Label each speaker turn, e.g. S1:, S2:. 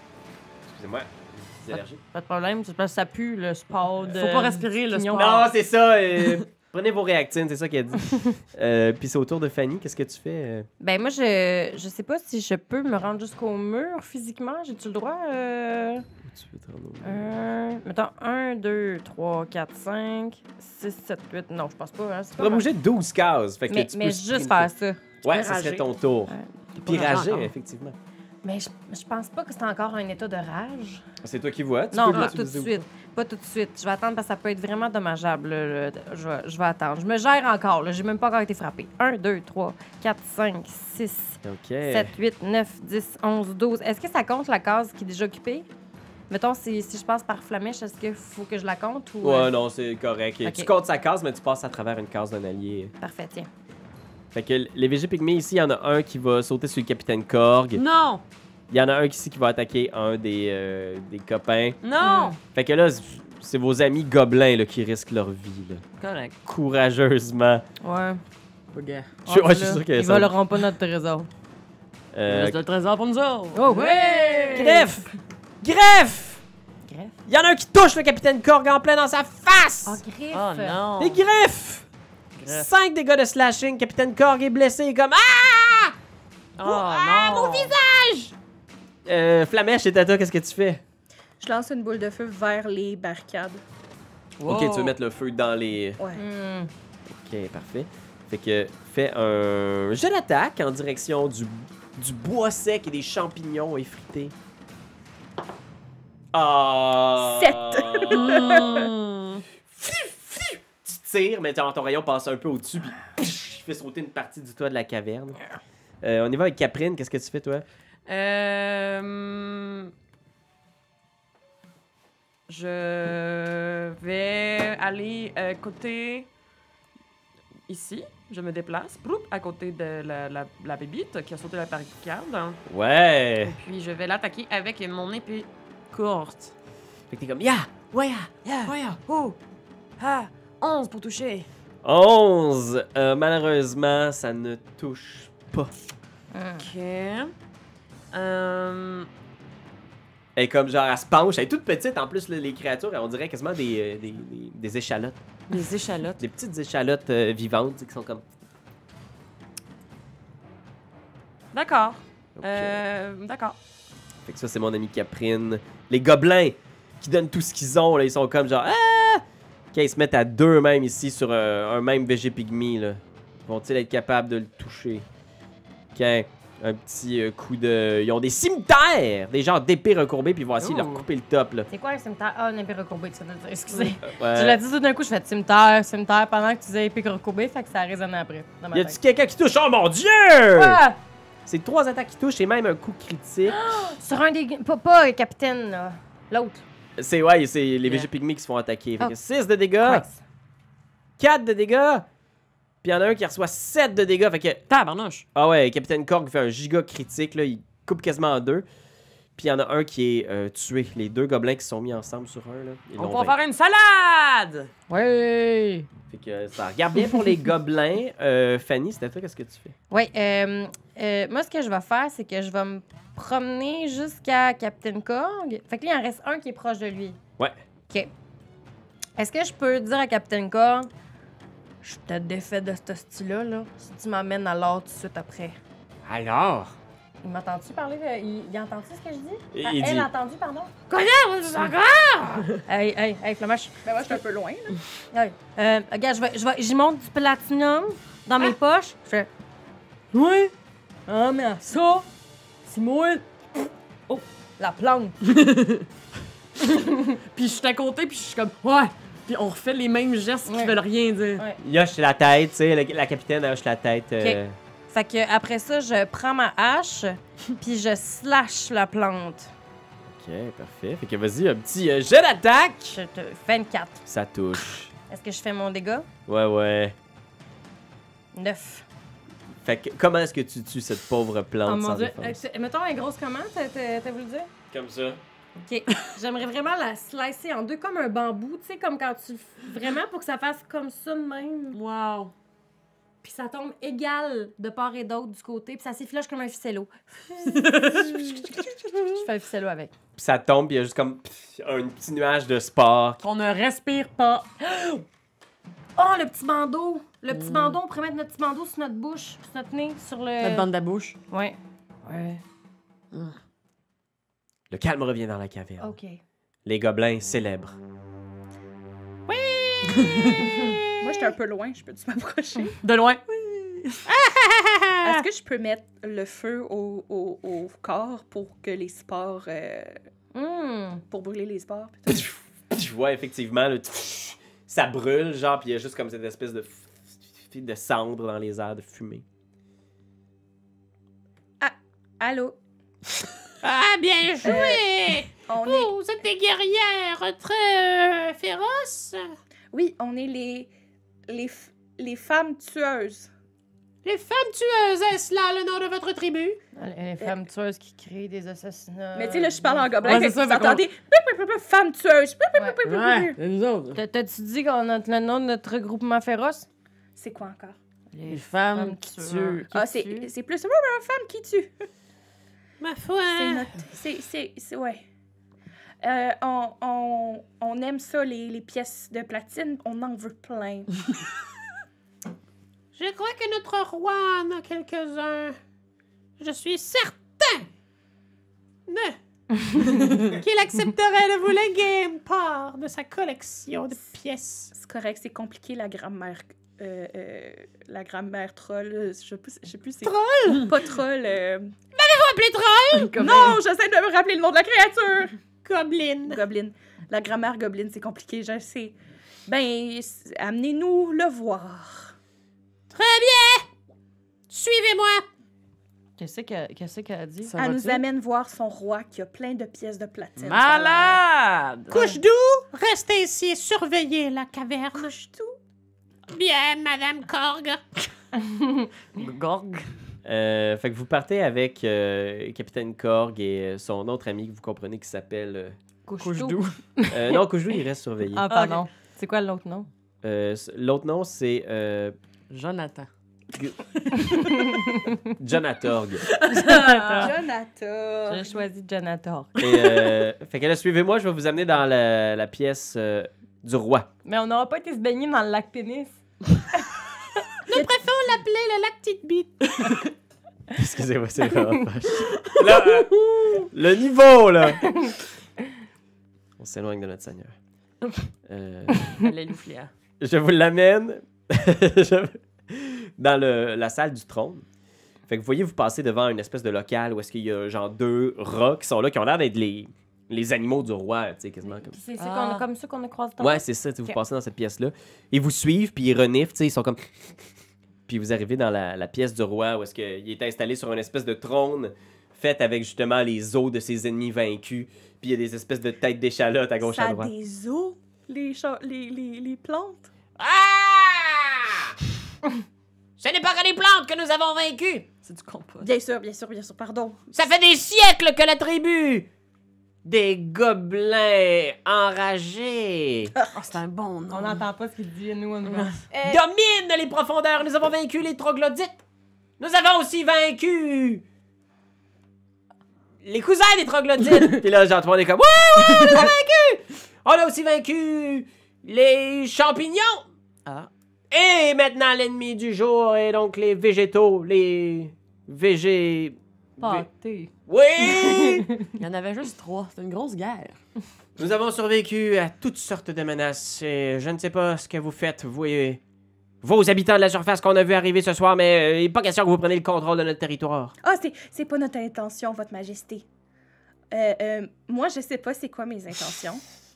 S1: Excusez-moi,
S2: Ah.
S1: c'est allergique.
S3: Pas de problème, c'est parce que ça pue le sport de.
S4: Faut pas respirer le
S3: Pignon.
S4: sport.
S1: Non, c'est ça, euh, prenez vos réactines, c'est ça qu'elle dit. euh, Puis c'est au tour de Fanny, qu'est-ce que tu
S4: Ah.
S1: fais? euh?
S3: Ben moi, je, je sais pas si je peux me rendre jusqu'au mur physiquement. J'ai-tu le droit? Euh...
S1: Tu veux te rendre au-
S3: Un... Mettons, 1, 2, 3, 4, 5, 6, 7, 8. Non, je pense pas. Hein, c'est
S1: Tu
S3: pas
S1: vas
S3: mal.
S1: bouger 12 cases, fait que
S3: mais
S1: tu peux
S3: mais juste
S1: sprinter.
S3: faire ça.
S1: Ouais, ça serait ton tour. Pirager, effectivement.
S3: Mais je, je pense pas que c'est encore un état de rage.
S1: C'est toi qui vois, tu
S3: non,
S1: peux
S3: pas tout de
S1: l'utiliser ou
S3: suite. Pas tout de suite. Je vais attendre parce que ça peut être vraiment dommageable. là, là. Je, vais, je vais attendre. Je me gère encore. là. J'ai même pas encore été frappée. 1, 2, 3, 4, 5, 6,
S1: pas. OK.
S3: 7, 8, 9, 10, 11, 12. Est-ce que ça compte la case qui est déjà occupée? Mettons, si, si je passe par Flamèche, est-ce qu'il faut que je la compte? Ou,
S1: Ouais,
S3: euh,
S1: non, c'est correct.
S3: Ok.
S1: Tu comptes sa case, mais tu passes à travers une case d'un allié.
S3: Parfait, tiens.
S1: Fait que les VG Pygmées ici, il y en a un qui va sauter sur le capitaine Korg.
S4: Non!
S1: Il y en a un ici qui va attaquer un des, euh, des copains.
S4: Non!
S1: Fait que là, c'est- c'est vos amis gobelins là, qui risquent leur vie. là.
S4: Correct.
S1: Courageusement.
S3: Ouais.
S1: Je, suis- ouais,
S3: Rendu
S1: je suis
S3: Oh, là,
S1: sûr que
S3: Ils va
S1: ça.
S3: leur rendre pas notre trésor.
S4: Il
S1: Euh,
S4: reste le trésor pour nous autres.
S3: Oh,
S1: Greffe! Greffe!
S3: Greffe?
S1: Il y en a un qui touche le capitaine Korg en plein dans sa
S3: Oh,
S1: face!
S3: griffe!
S4: Oh non!
S1: Des griffes!
S4: Greffe.
S1: 5 dégâts de slashing, capitaine Korg est blessé, il est comme Ah!
S4: Oh non! Mon visage!
S1: Euh, Flamèche, c'est à toi, qu'est-ce que tu fais?
S2: Je lance une boule de feu vers les barricades.
S3: Mm.
S1: Ok, tu veux mettre le feu dans les.
S2: Ouais.
S3: Hmm.
S1: Ok, parfait. Fait que fais un jet d'attaque en direction du, du bois sec et des champignons effrités. Ah!
S2: Sept.
S1: tu tires, mais ton ton rayon passe un peu au-dessus, puis psh, fais sauter une partie du toit de la caverne. Euh, on y va avec Caprine, qu'est-ce que tu fais, toi?
S4: Euh, Je vais aller euh, côté ici. Je me déplace, proup, à côté de la, la, la bébite qui a sauté la barricade.
S1: Ouais!
S4: Puis je vais l'attaquer avec mon épée courte.
S1: Fait que t'es comme, ya! Ouais!
S4: Yeah. Oh. Ah, 11 pour toucher.
S1: 11! Euh, malheureusement, ça ne touche pas.
S4: Ok. Euh,
S1: Elle est comme genre, elle se penche, elle est toute petite en plus, là, les créatures, on dirait quasiment des, euh, des, des- des échalotes.
S4: les échalotes.
S1: Des petites échalotes euh, vivantes tu sais, qui sont comme.
S4: D'accord.
S1: Ok.
S4: Euh, D'accord.
S1: Fait que ça, c'est mon ami Caprine. Les gobelins qui donnent tout ce qu'ils ont, là, ils sont comme genre. Ah! Ok, ils se mettent à deux même ici sur euh, un même VG Pygmy, là. Vont-ils être capables de le toucher? Ok, un petit euh, coup de. Ils ont des cimetières! Des genres d'épées recourbées, puis ils vont essayer de leur
S3: Oh.
S4: Ouh.
S1: couper le top, là.
S3: C'est quoi un cimetière? Ah, une épée recourbée, tu viens de dire, excusez.
S1: Ouais.
S3: Tu l'as dit tout d'un coup, je fais cimetière, cimetière pendant que tu disais épée recourbée, fait que ça a résonné après. Dans ma
S1: Y a-tu
S3: tête.
S1: quelqu'un qui touche? Oh mon dieu!
S3: Ah!
S1: C'est trois attaques qui touchent et même un coup critique.
S3: Sur un des. Pas, pas le capitaine, là. L'autre.
S1: C'est ouais, c'est les
S4: Yeah.
S1: VG Pygmy qui se font attaquer. Fait
S3: Oh.
S1: 6 de dégâts,
S3: Christ.
S1: 4 de dégâts, puis y en a un qui reçoit 7 de dégâts. Fait que,
S4: Tabarnouche.
S1: ah ouais, Capitaine Korg fait un giga critique, là, il coupe quasiment en deux. Puis y en a un qui est euh, tué. Les deux gobelins qui se sont mis ensemble sur un, là. ils l'ont
S4: On va
S1: vaincu.
S4: faire une salade!
S3: Ouais!
S1: Fait que euh, ça regarde bien pour les gobelins. Euh, Fanny, c'était toi, qu'est-ce que tu fais?
S3: Oui, euh, euh, moi, ce que je vais faire, c'est que je vais me promener jusqu'à Captain Korg. Fait que là, il en reste un qui est proche de lui.
S1: Ouais.
S3: OK. Est-ce que je peux dire à Captain Korg, je te défais de ce style-là, là, si tu m'amènes à l'or tout de suite après?
S5: Alors,
S3: Il m'entend-tu parler? de- Il, il a entendu ce que je dis?
S1: Il-
S3: Ah,
S1: il
S3: elle
S1: dit-
S3: a entendu, pardon?
S5: encore?
S3: hey, hey, hey, Flamache.
S2: Ben, moi, je suis un peu loin, là.
S3: Hey. Euh, regarde, je vais, je vais- j'y monte du platinum dans mes poches. Je fais, oui, ah, mais ça, c'est moi. Oh, la plante.
S4: Puis je suis à côté, puis je suis comme, ouais! Puis on refait les mêmes gestes
S3: Ouais.
S4: qui veulent rien dire.
S1: Il hoche la tête, tu sais, la, la capitaine elle hoche la tête. euh,
S3: Fait que après ça, je prends ma hache puis je slash la plante.
S1: ok, parfait. Fait que vas-y, un petit euh, jet d'attaque!
S3: Je te 24.
S1: Ça touche.
S3: Est-ce que je fais mon dégât
S1: Ouais, ouais.
S3: 9.
S1: Fait que, comment est-ce que tu tues cette pauvre plante
S3: Oh mon
S1: sans
S3: dieu,
S1: défense?
S3: Euh, tu- mettons un grosse comment t'as- t'as t'as voulu dire
S1: Comme ça.
S3: OK. J'aimerais vraiment la slicer en deux comme un bambou, tu sais comme quand tu f- vraiment pour que ça fasse comme ça de même.
S4: Wow!
S3: Puis ça tombe égal de part et d'autre du côté, puis ça s'effiloche comme un ficello. je fais un ficello avec.
S1: Puis ça tombe, puis il y a juste comme pff, un petit nuage de sport.
S4: Qu'on ne respire pas.
S3: Oh, le petit bandeau! Le petit bandeau, on pourrait mettre notre petit bandeau sur notre bouche, sur notre nez, sur le...
S4: Notre bande de la bouche.
S3: Ouais. Ouais.
S1: Le calme revient dans la caverne.
S3: OK.
S1: Les gobelins célèbrent.
S2: Moi, j'étais un peu loin, je peux-tu m'approcher?
S4: De loin.
S2: Est-ce que je peux mettre le feu au, au- au corps pour que les spores. euh,
S3: Hmm.
S2: pour brûler les spores? puis tout?
S1: Tu vois effectivement, le tch- ça brûle, genre, puis il y a juste comme cette espèce de, f- de cendre dans les airs, de fumée.
S2: Allô?
S5: Ah, bien joué!
S2: On est.
S5: Oh, vous êtes des guerrières très euh, féroces.
S2: Oui, on est les. les, f- les femmes tueuses.
S5: Les femmes tueuses, est-ce là le nom de votre tribu?
S3: Les femmes tueuses qui créent des assassinats.
S2: Mais tu sais, là, je parle en gobelin.
S4: Ouais,
S2: fait
S4: c'est ça,
S2: que vous
S4: fait qu'on-
S2: entendez. Pip, pip, pip, pip, Femmes tueuses. Pip, pip,
S3: Ouais.
S2: pip, pip, pip, pip.
S4: nous autres.
S3: T'as- T'as-tu dit qu'on a le nom de notre regroupement féroce?
S2: C'est quoi encore?
S4: Les femmes
S3: Femmes
S4: qui
S3: tueurs.
S4: tuent.
S2: Ah, c'est c'est plus. Ouais, ouais, femme qui tue.
S5: Ma foi.
S4: Ah.
S2: C'est notre- C'est. C'est. c'est- Ouais. Euh, on, on, on aime ça, les, les pièces de platine. On en veut plein.
S5: Je crois que notre roi en a quelques-uns. Je suis certain de... qu'il accepterait de vous léguer une part de sa collection de pièces.
S2: C'est correct, c'est compliqué la grammaire euh, euh, la grammaire troll. euh, Je sais plus, je sais plus c'est. Troll? Pas troll. euh,
S5: Appelez troll!
S2: Non, j'essaie de me rappeler le nom de la créature!
S5: Goblin!
S2: Goblin. La grammaire goblin, c'est compliqué, je sais. Ben, c'est- amenez-nous le voir.
S5: Très bien! Suivez-moi!
S3: Qu'est-ce que- qu'est-ce qu'elle a dit?
S4: Ça
S2: Elle
S4: va-tu?
S2: nous amène voir son roi qui a plein de pièces de platine.
S4: Malade!
S5: Couche doux, restez ici et surveillez la caverne. Couche Bien, Madame Korg.
S4: Gorg.
S1: Euh, fait que vous partez avec euh, Capitaine Korg et euh, son autre ami que vous comprenez qui s'appelle. euh,
S4: Couche
S3: Couche-tout.
S4: doux.
S1: euh, non, Koujou, il reste surveillé.
S3: Ah, pardon. C'est quoi l'autre nom?
S1: Euh, s- L'autre nom, c'est euh,
S4: Jonathan.
S1: Jonatorg.
S4: Ah.
S2: Jonathan.
S3: J'ai choisi Jonator.
S1: Et, euh, fait que là, suivez-moi, je vais vous amener dans la, la pièce euh, du roi.
S3: Mais on n'aura pas été se baigner dans le lac pénis.
S5: Appelez le lac Petite Bite.
S1: Excusez-moi, c'est vraiment fâche. Là, euh, le niveau, là! On s'éloigne de notre Seigneur. Euh,
S4: Alléluia.
S1: je vous l'amène je- dans le- la salle du trône. Fait que vous voyez, vous passez devant une espèce de local où est-ce qu'il y a genre deux rats qui sont là, qui ont l'air d'être les, les animaux du roi, tu sais, quasiment comme
S3: Puis c'est ceux
S4: Ah.
S3: qu'on a- comme ceux qu'on a croisés tantôt.
S1: Ouais, c'est ça, tu sais, vous
S3: Ok.
S1: passez dans cette pièce-là. Ils vous suivent, puis ils reniflent, tu sais, ils sont comme... Puis vous arrivez dans la, la pièce du roi, où est-ce qu'il est installé sur une espèce de trône faite avec justement les os de ses ennemis vaincus, puis il y a des espèces de têtes d'échalote à gauche
S2: Ça
S1: à
S2: a
S1: droite.
S2: des os, les, cha- les, les, les plantes.
S5: Ah! Ce n'est pas que les plantes que nous avons vaincues.
S4: C'est du compost.
S2: Bien sûr, bien sûr, bien sûr, pardon.
S5: Ça fait des siècles que la tribu.
S4: Des gobelins enragés. Oh, c'est un bon nom. Euh,
S3: On n'entend pas ce qu'il dit, nous, on nous voit.
S5: Domine les profondeurs. Nous avons vaincu les troglodytes. Nous avons aussi vaincu. Les cousins des troglodytes.
S1: Puis là, Jean-Antoine est comme...
S5: On a aussi vaincu les champignons.
S4: Ah.
S5: Et maintenant, l'ennemi du jour est donc les végétaux, les végé...
S3: Pâté.
S5: Oui!
S4: Il y en avait juste trois. C'est une grosse guerre.
S1: Nous avons survécu à toutes sortes de menaces. Et je ne sais pas ce que vous faites, vous et vos habitants de la surface qu'on a vu arriver ce soir, mais euh, il n'est pas question que vous preniez le contrôle de notre territoire.
S2: Ah, c'est- c'est pas notre intention, Votre Majesté. Euh, euh, moi, je sais pas c'est quoi mes intentions,